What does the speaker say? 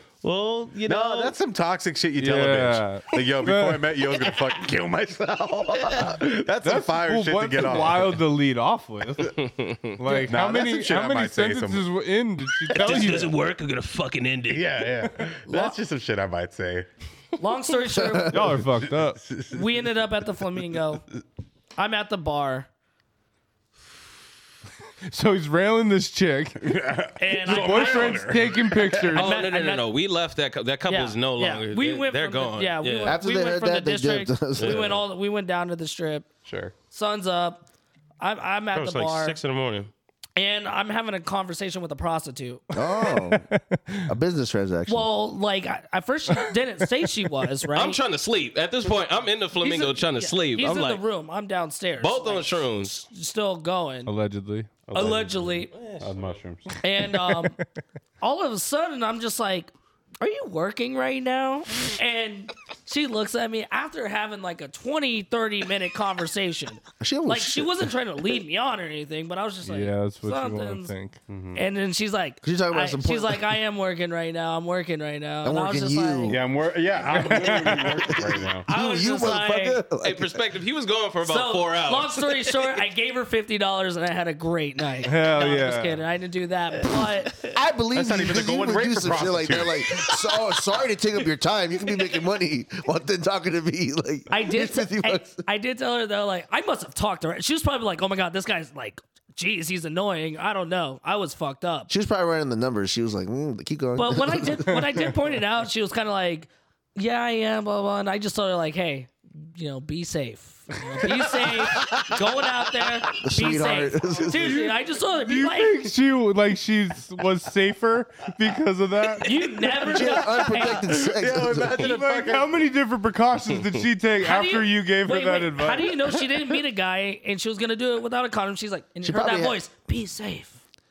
"Well, you know, No, that's some toxic shit you tell Yeah. a bitch. Like, yo, before I met you, I was gonna fucking kill myself. that's, some fire Well, shit to what's get off. wild to lead off with? Like Nah, how that's many some shit I how many might say sentences were in did she tell this you? doesn't work. I'm gonna fucking end it." Yeah, yeah. That's just some shit I might say. Long story short, Y'all are fucked up. we ended up at the Flamingo. I'm at the bar. So he's railing this chick. And His I- I- boyfriend's taking pictures. Oh no met- no I no met- no! We left that. cou- That couple's Yeah, no yeah. longer. We they, went they're from the- gone. yeah, we went, After we they went heard from that, the they dipped district. us. We went all. The, we went down to the strip. Sure. Sun's up. I'm, I'm at It was the like bar six in the morning. and I'm having a conversation with a prostitute. Oh, a business transaction. Well, like I, at first she didn't say she was right. I'm trying to sleep. At this point, I'm in the He's flamingo in- trying to yeah, sleep. He's I'm in like the room. I'm downstairs. both on shrooms. still going Allegedly. Uh, allegedly, On mushrooms. and um, all of a sudden I'm just like, "Are you working right now?" And she looks at me after having like a 20, 30 minute conversation. she almost like she wasn't trying to lead me on or anything, but I was just like, Yeah, that's what you want to "Something's think. And then she's like, She's talking about I- some she's point- like, I am working right now. I'm working right now. I'm and I working was just you. like, Yeah, I'm wor- yeah, I'm literally working right now. I was you just like, motherfucker. Hey, perspective. He was going for about so, four hours. Long story short, I gave her fifty dollars and I had a great night. Hell no, I'm yeah. just kidding. I didn't do that, but I believe That's not you even the because you going would rate do for some shit like that. Like, so sorry to take up your time. You can be making money while then talking to me. Like, I did. here's 50 I, bucks. I did tell her though, like I must have talked to her. She was probably like, "Oh my god, this guy's like, jeez, he's annoying." I don't know. I was fucked up. She was probably running the numbers. She was like, mm, keep going. But when I did, when I did point it out, she was kind of like, "Yeah, I am." Blah blah. And I just told her like, "Hey, you know, be safe. You know, be safe. Going out there, be Sweetheart. safe." Seriously, I just told her, Do "Be you like, think she like she was safer because of that? you never she had know." unprotected sex. Like, how many different precautions did she take How do after you, gave her wait, that wait, advice? How do you know she didn't meet a guy and she was gonna do it without a condom? She's like, and you heard that probably had- voice. Be safe.